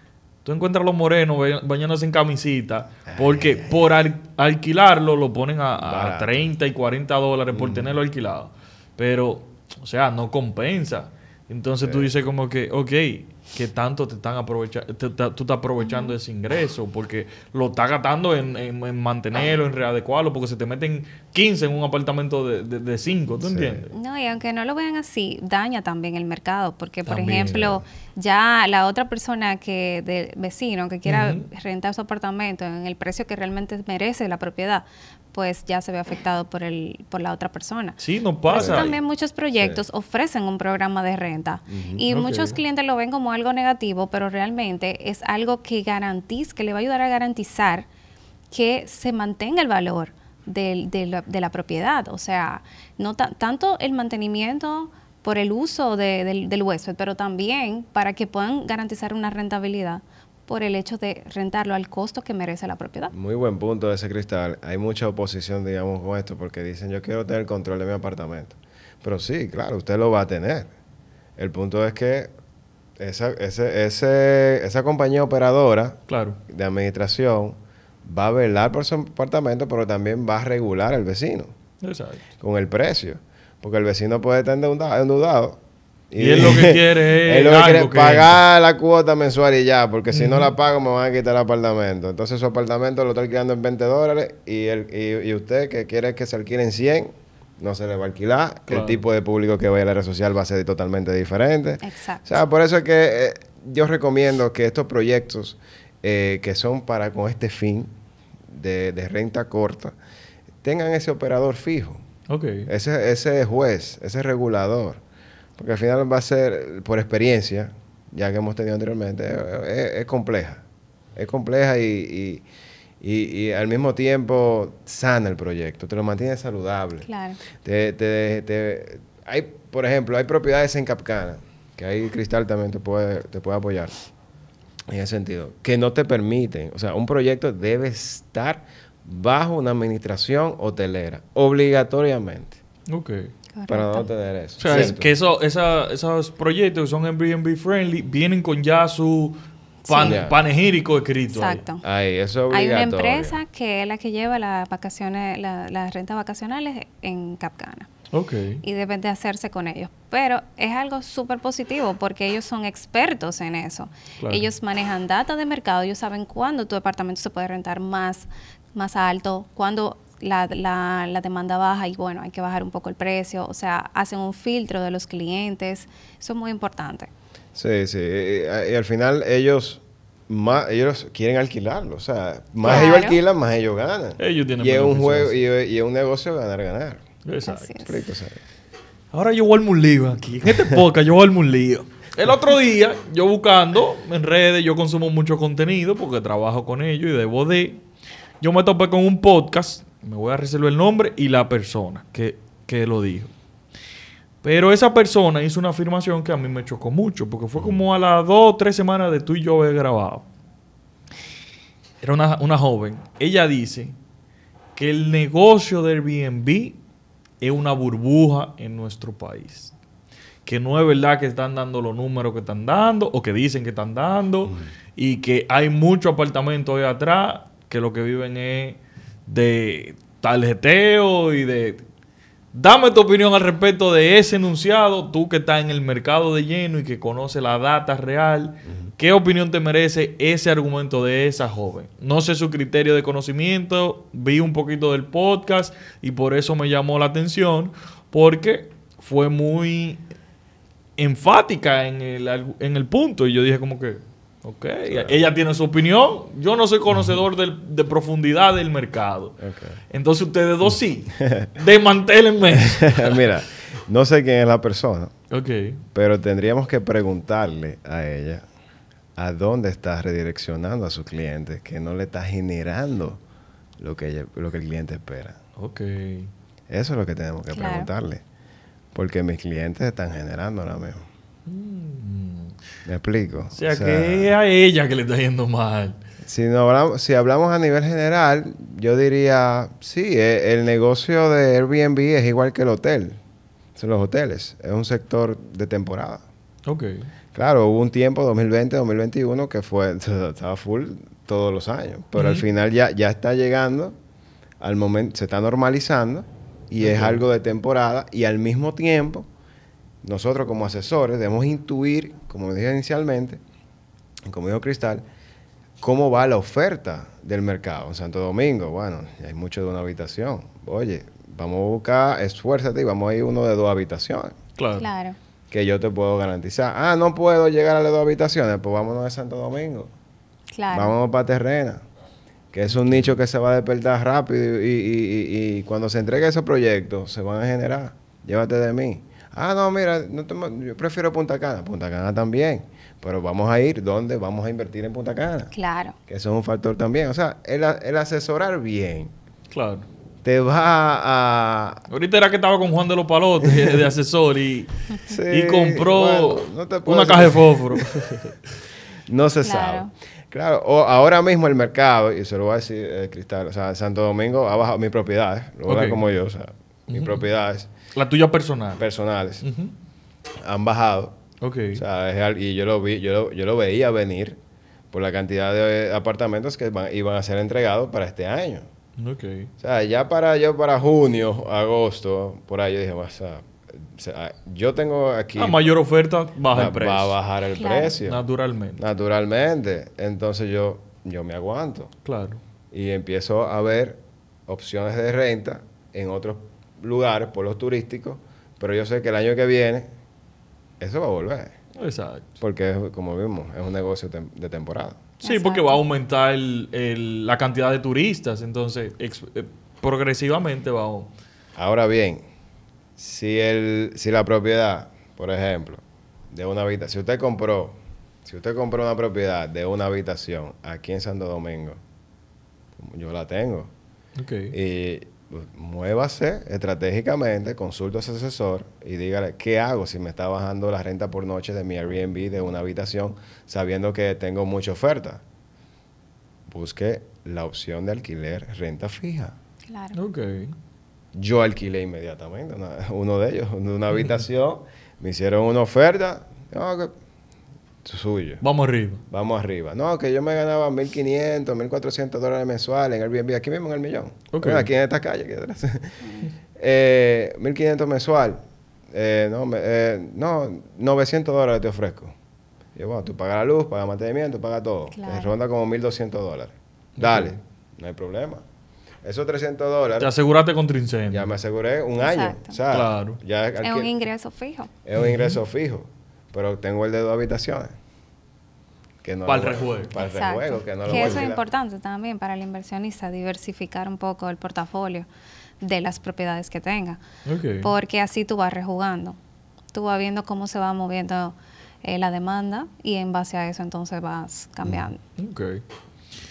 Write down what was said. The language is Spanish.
tú encuentras a los morenos ba- bañándose en camisita, porque por al- alquilarlo lo ponen a, a Barato. 30 y 40 dólares por tenerlo alquilado. Pero, o sea, no compensa. Entonces tú dices como que, ok, ¿qué tanto te están aprovechando? tú estás aprovechando ese ingreso porque lo estás gastando en, en- en mantenerlo, en readecuarlo, porque se te meten 15 en un apartamento de 5, ¿tú Sí. entiendes? No, y aunque no lo vean así, daña también el mercado, porque por También. ejemplo, ya la otra persona que de vecino que quiera rentar su apartamento en el precio que realmente merece la propiedad, pues ya se ve afectado por el por la otra persona. Sí, no Por eso pasa. también muchos proyectos ofrecen un programa de renta y muchos clientes lo ven como algo negativo, pero realmente es algo que garantiza, que le va a ayudar a garantizar que se mantenga el valor del- de, la, de la propiedad. O sea, no ta- tanto el mantenimiento por el uso de- del, del huésped, pero también para que puedan garantizar una rentabilidad por el hecho de rentarlo al costo que merece la propiedad. Muy buen punto ese cristal. Hay mucha oposición, digamos, con esto, porque dicen, yo quiero tener control de mi apartamento. Pero sí, claro, usted lo va a tener. El punto es que esa, ese, ese- esa compañía operadora Claro. de administración va a velar por su apartamento, pero también va a regular al vecino Exacto. con el precio. Porque el vecino puede estar endeudado. endeudado Y él lo que quiere es lo que quiere es que pagar la cuota mensual y ya, porque si no la pago me van a quitar el apartamento. Entonces su apartamento lo está alquilando en 20 dólares y, el, y, y usted que quiere que se alquile en 100, no se le va a alquilar. Claro. El tipo de público que vaya a la red social va a ser totalmente diferente. O Exacto. sea, por eso es que eh, yo recomiendo que estos proyectos eh, que son para con este fin de, de renta corta, tengan ese operador fijo, Ok. ese, ese juez, ese regulador. Porque al final va a ser, por experiencia, ya que hemos tenido anteriormente, es, es compleja. Es compleja y, y, y- y al mismo tiempo sana el proyecto, te lo mantiene saludable. Claro. Te, te- te- hay, por ejemplo, hay propiedades en Capcana, que ahí Cristal también te puede, te puede apoyar en ese sentido, que no te permiten, o sea, un proyecto debe estar bajo una administración hotelera, obligatoriamente, Ok. Para no tener eso. O sea, es que eso, esa- esos proyectos que son Airbnb friendly vienen con ya su pan- Sí. panegírico escrito. ahí. Exacto. Ahí, eso es Hay una empresa que es la que lleva las vacaciones, la- las rentas vacacionales en Capcana. Ok. y deben de hacerse con ellos. Pero es algo súper positivo porque ellos son expertos en eso. Claro. Ellos manejan data de mercado, ellos saben cuándo tu departamento se puede rentar más, más alto, cuándo la, la, la demanda baja y bueno, hay que bajar un poco el precio. O sea, hacen un filtro de los clientes. Eso es muy importante. Sí, sí. Y, y al final ellos más ellos quieren alquilarlo. O sea, más Claro. ellos alquilan, más ellos ganan. Ellos tienen y es un juego y, es- y es un negocio ganar ganar. Exacto. Explico, Ahora yo armar un lío aquí. En este podcast yo armar un lío. El otro día, yo buscando en redes, yo consumo mucho contenido porque trabajo con ellos y debo de. Yo me topé con un podcast, me voy a reservar el nombre y la persona que, que lo dijo. Pero esa persona hizo una afirmación que a mí me chocó mucho porque fue como a las dos o tres semanas de tú y yo haber grabado. Era una, una joven. Ella dice que el negocio de Airbnb es una burbuja en nuestro país. Que no es verdad que están dando los números que están dando o que dicen que están dando y que hay muchos apartamentos ahí atrás que lo que viven es de tarjeteo y de... Dame tu opinión al respecto de ese enunciado, tú que estás en el mercado de lleno y que conoces la data real. ¿Qué opinión te merece ese argumento de esa joven? No sé su criterio de conocimiento, vi un poquito del podcast y por eso me llamó la atención, porque fue muy enfática en el, en el punto y yo dije como que, ok, ella tiene su opinión, yo no soy conocedor del- de profundidad del mercado. ok. Entonces ustedes dos sí, desmantélenme. Mira, no sé quién es la persona, ok, pero tendríamos que preguntarle a ella a dónde está redireccionando a sus clientes, que no le está generando lo que, ella- lo que el cliente espera. ok. Eso es lo que tenemos que Claro. preguntarle. Porque mis clientes están generando ahora mismo. Mm. ¿Me explico? O sea, que es a ella que le está yendo mal. Si, no hablamos, si hablamos a nivel general, yo diría, sí, e- el negocio de Airbnb es igual que el hotel. Son los hoteles. Es un sector de temporada. Ok. Claro, hubo un tiempo, 2020, 2021, que fue, estaba full todos los años. Pero al final ya, ya está llegando al momento, se está normalizando y es algo de temporada. Y al mismo tiempo, nosotros como asesores debemos intuir, como dije inicialmente, como dijo Cristal, cómo va la oferta del mercado. En Santo Domingo, bueno, hay mucho de una habitación. Oye, vamos a buscar, esfuérzate y vamos a ir uno de dos habitaciones Claro. Claro. que yo te puedo garantizar. Ah, no puedo llegar a las dos habitaciones, pues vámonos de Santo Domingo. Claro. Vámonos para Terrena, que es un nicho que se va a despertar rápido y, y- y- y cuando se entregue ese proyecto se van a generar. Llévate de mí. Ah, no, mira, no te yo prefiero Punta Cana. Punta Cana también. Pero vamos a ir donde vamos a invertir en Punta Cana. Claro. Que eso es un factor también. O sea, el, el asesorar bien Claro. te va a... Ahorita era que estaba con Juan de los Palotes de, asesor y, Sí, y compró bueno, no te puedo una caja de fósforo. No se Claro. sabe. Claro, o ahora mismo el mercado, y se lo voy a decir eh, Cristal, o sea, Santo Domingo ha bajado mis propiedades, lo voy a dar Ok. como yo, o sea, mis Ujú. propiedades La tuya personal. personales han bajado. Ok. O sea, es y yo lo vi, yo lo, yo lo veía venir por la cantidad de apartamentos que van- iban a ser entregados para este año. ok. O sea, ya para yo para junio, agosto, por ahí yo dije, o sea, o sea, yo tengo aquí A mayor oferta, baja el precio. va a bajar el Claro. precio. Naturalmente. Naturalmente. Entonces yo, yo me aguanto. Claro. y empiezo a ver opciones de renta en otros lugares, por los turísticos, pero yo sé que el año que viene eso va a volver, Exacto. porque es, como vimos, es un negocio tem- de temporada. Sí, Exacto. porque va a aumentar el- el- la cantidad de turistas. Entonces, ex- eh, progresivamente va a... Ahora bien, si, el, si la propiedad, por ejemplo, de una habitación, si usted compró, si usted compró una propiedad de una habitación aquí en Santo Domingo, yo la tengo, Ok. Y muévase estratégicamente, consulte a su asesor y dígale qué hago si me está bajando la renta por noche de mi Airbnb de una habitación sabiendo que tengo mucha oferta. Busque la opción de alquiler renta fija. Claro. Ok. Yo alquilé inmediatamente una- uno de ellos, de una habitación, me hicieron una oferta, suyo. Vamos arriba. Vamos arriba. No, que yo me ganaba 1.500, 1.400 dólares mensuales en Airbnb, aquí mismo en el millón. Ok. Bueno, aquí en esta calle. aquí atrás. Eh, 1500 mensual. Eh, no, me- eh, no, 900 dólares te ofrezco. Y yo, bueno, tú pagas la luz, pagas mantenimiento, pagas todo. Claro. Te ronda como 1200 dólares. Dale, no hay problema. Esos 300 dólares. Te aseguraste contra incendio. Ya me aseguré un año. Exacto. O sea, Claro. Ya Es un ingreso fijo. es un ingreso fijo. Pero tengo el de dos habitaciones. Que no lo voy- rejuego. Para el rejuego, que no lo Que voy a eso es importante también para el inversionista, diversificar un poco el portafolio de las propiedades que tenga. Porque así tú vas rejugando. Tú vas viendo cómo se va moviendo eh, la demanda y en base a eso entonces vas cambiando. Ok.